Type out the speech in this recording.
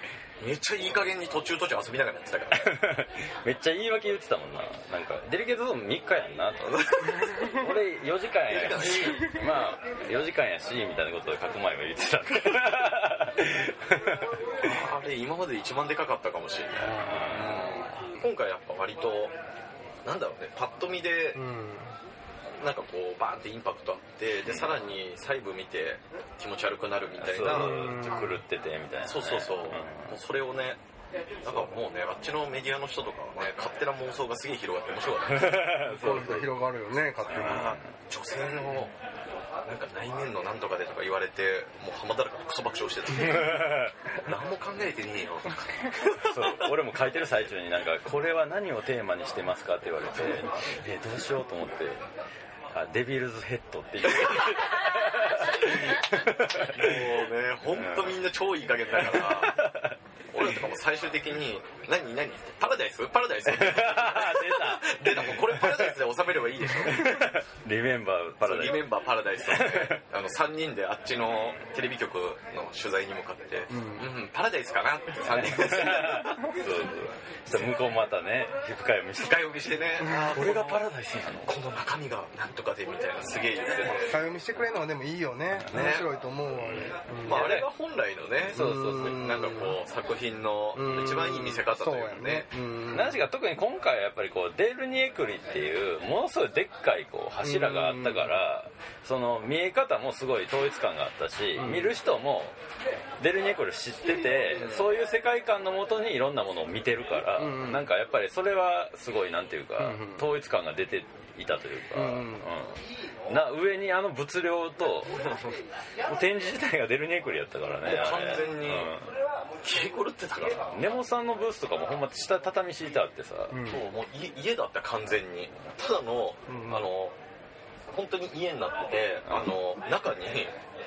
めっちゃいい加減に途中途中遊びながらやってたから。めっちゃ言い訳言ってたもんな。なんかデリケートゾーン3日やんなと。俺4時間やしまあ4時間やしみたいなことを書く前は言ってた。あれ、今まで一番でかかったかもしれない。今回やっぱ割と、なんだろうね、パッと見でう、んなんかこう、バーンってインパクトあって、で、さらに細部見て気持ち悪くなるみたいな。狂っててみたいなね、そうそうそう。もうそれをね、なんかもうね、あっちのメディアの人とかはね、勝手な妄想がすげえ広がって面白かった。そういう。人広がるよね勝手に。女性のなんか内面のなんとかでとか言われてもう浜田らかとクソ爆笑してた。何も考えてねえよ。と かそう。俺も書いてる最中になんかこれは何をテーマにしてますかって言われてえどうしようと思ってあデビルズヘッドって言ってもうね本当みんな超いい加減だから。俺とかも最終的に「何何？パラダイス？パラダイス? 」出た。出たれパラダイスで収めればいいでしょリメンバーパラダイス。リメンバーパラダイス。あの3人であっちのテレビ局の取材に向かって「うん、うん、パラダイスかな?」って。3人で。そうそう。向こうまたね深読みして深読みしてね。これがパラダイスなの。この中身がなんとかでみたいなすげえ言ってて。深読みしてくれるのはでもいいよね。面白いと思うわ。あれうん。まあ、あれが本来のねそうそうそう。なんかこう作品の一番いい見せ方というかね。うん。何しか特に今回はやっぱりこうデルニエクリっていうものすごいでっかいこう柱があったからその見え方もすごい統一感があったし見る人もデルニエクリ知っててそういう世界観のもとにいろんなものを見てるからうんなんかやっぱりそれはすごいなんていうかうん統一感が出ていたというか。うんうん。な上にあの物量と展示自体がデルニエクリやったからね完全に。うん。気狂ってたか。らネモさんのブースとかもほんま下畳敷いてあってさ、うん。そうもう家家だった完全に。ただの、うん。あの本当に家になっててあの中に